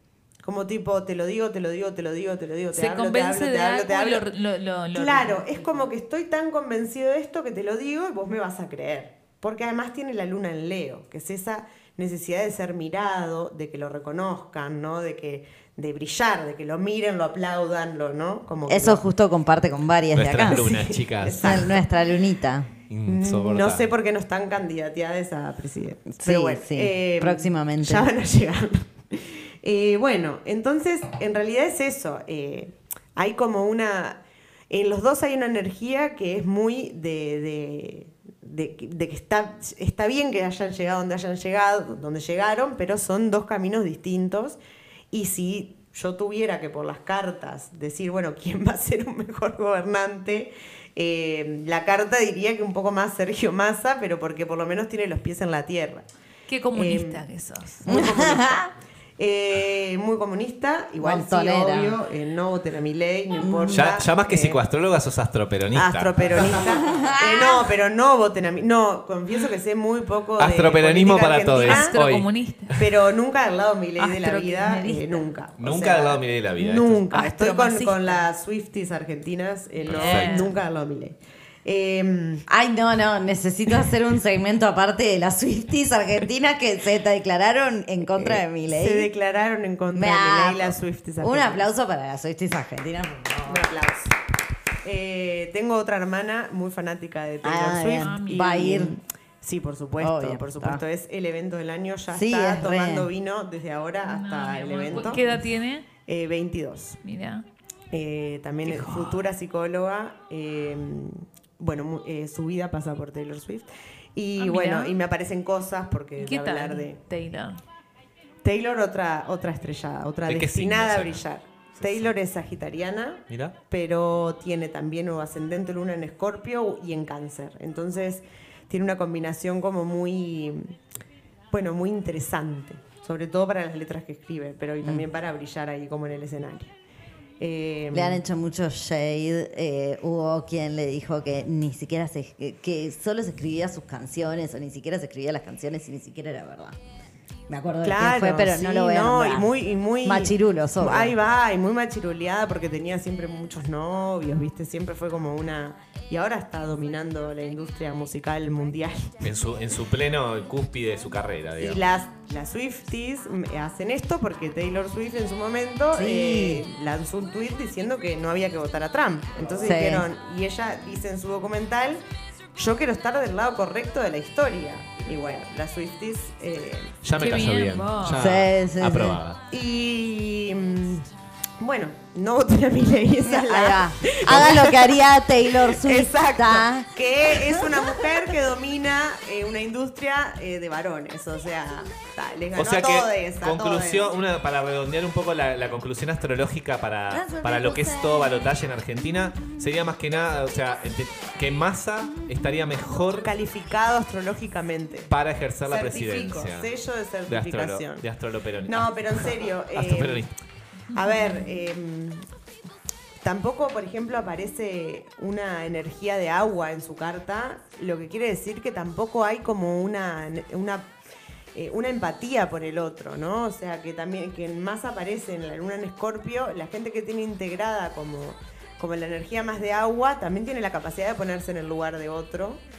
Como tipo, te lo digo, te lo digo, te lo digo, te lo digo, te Se hablo, te convence hablo, de te hablo, te algo y hablo. lo- lo- lo- lo- Claro, es como que estoy tan convencido de esto que te lo digo y vos me vas a creer. Porque además tiene la luna en Leo, que es esa necesidad de ser mirado, de que lo reconozcan, ¿no? De que de brillar, de que lo miren, lo aplaudan, lo, ¿no? Como que Eso lo- justo comparte con varias de Nuestras acá. lunas, chicas. Es Nuestra lunita. Mm, No sé por qué no están candidateadas a presidente. Sí, Pero bueno, sí, eh, próximamente. Ya van a llegar. Eh, bueno, entonces, en realidad es eso. eh, hay como una. En los dos hay una energía que es muy de. de- de que- de que está, está bien que hayan llegado donde hayan llegado, donde llegaron, pero son dos caminos distintos. Y si yo tuviera que por las cartas decir, bueno, ¿quién va a ser un mejor gobernante? Eh, la carta diría que un poco más Sergio Massa, pero porque por lo menos tiene los pies en la tierra. Qué em, comunista que sos. Muy comunista. Eh, muy comunista, igual sí, Montonera. obvio, eh, no voten a mi ley, no importa. Ya, ya más que eh, psicoastróloga, sos astroperonista. Astroperonista. Eh, no, pero no voten a mí. No, confieso que sé muy poco de Astroperonismo política para todos. argentina, hoy. Astrocomunista. Pero nunca al lado de mi ley de la Astro- vida, eh, kirchnerista. nunca. O Nunca sea, al lado de mi ley de la vida. Nunca. Esto es- Estoy con, Astromasista. con las Swifties argentinas, eh, no, Perfecto. nunca al lado de mi ley. Eh, Ay, no, no, necesito hacer un segmento aparte de las Swifties argentinas que se te declararon en contra de mi Se ley. declararon en contra Me de mi ley amo. las Swifties Un argentinas. aplauso para las Swifties argentinas. por favor. Un aplauso. Eh, tengo otra hermana muy fanática de Taylor Ah, Swift. bien. y- Va a ir. Sí, por supuesto, Obvio, por supuesto. está. Es el evento del año, ya Sí, está es re. tomando vino desde ahora No, hasta mi el amor, pues evento. ¿Qué edad tiene? Eh, 22. Mira. Eh, también es futura psicóloga. eh, bueno, mu- eh, su vida pasa por Taylor Swift. Y Ah, bueno, mirá. y me aparecen cosas porque de ¿Qué hablar tal de Taylor? Taylor otra otra estrellada, otra ¿De qué destinada a signo será? brillar. Taylor es sagitariana, Mira. pero tiene también un ascendente luna en Escorpio y en Cáncer. Entonces, tiene una combinación como muy bueno, muy interesante, sobre todo para las letras que escribe, pero y también para brillar ahí como en el escenario. Eh, Mm. Le han hecho mucho shade. eh, hubo quien le dijo que ni siquiera se. que solo se escribía sus canciones o ni siquiera se escribía las canciones y ni siquiera era verdad. Me acuerdo de quién Claro, fue, pero no sí, lo veo. y muy, y muy Machirulo, sobre. Ahí va, y muy machiruleada porque tenía siempre muchos novios, viste, siempre fue como una. Y ahora está dominando la industria musical mundial. En su, en su pleno cúspide de su carrera, Y digamos. las, las Swifties mm, hacen esto porque Taylor Swift en su momento Sí. eh, lanzó un tweet diciendo que no había que votar a Trump. Entonces Sí. dijeron, y ella dice en su documental, yo quiero estar del lado correcto de la historia. Y bueno, las Swifties. eh, Ya me Qué cayó bien, bien. vos. Ya Sí, sí, sí. aprobada. Y mm, bueno, no voté a mi ley, esa Ahí es va. la- Haga lo que haría Taylor Swift. ¿tá? Exacto. Que es una mujer que domina eh, una industria eh, de varones. O sea, ta, les ganó O sea a que, todes, a conclusión, todes. una, para redondear un poco la, la conclusión astrológica para, para lo que es todo balotaje en Argentina, sería más que nada, o sea, ente- que Massa estaría mejor Calificado astrológicamente. para ejercer la Certifico, presidencia. sello de De astrolo, certificación. de astroloperonista. No, pero en serio. eh, Astroperonista. a ver, eh, tampoco, por ejemplo, aparece una energía de agua en su carta, lo que quiere decir que tampoco hay como una, una, eh, una empatía por el otro, ¿no? O sea, que también que más aparece en la luna en escorpio, la gente que tiene integrada como, como la energía más de agua, también tiene la capacidad de ponerse en el lugar de otro.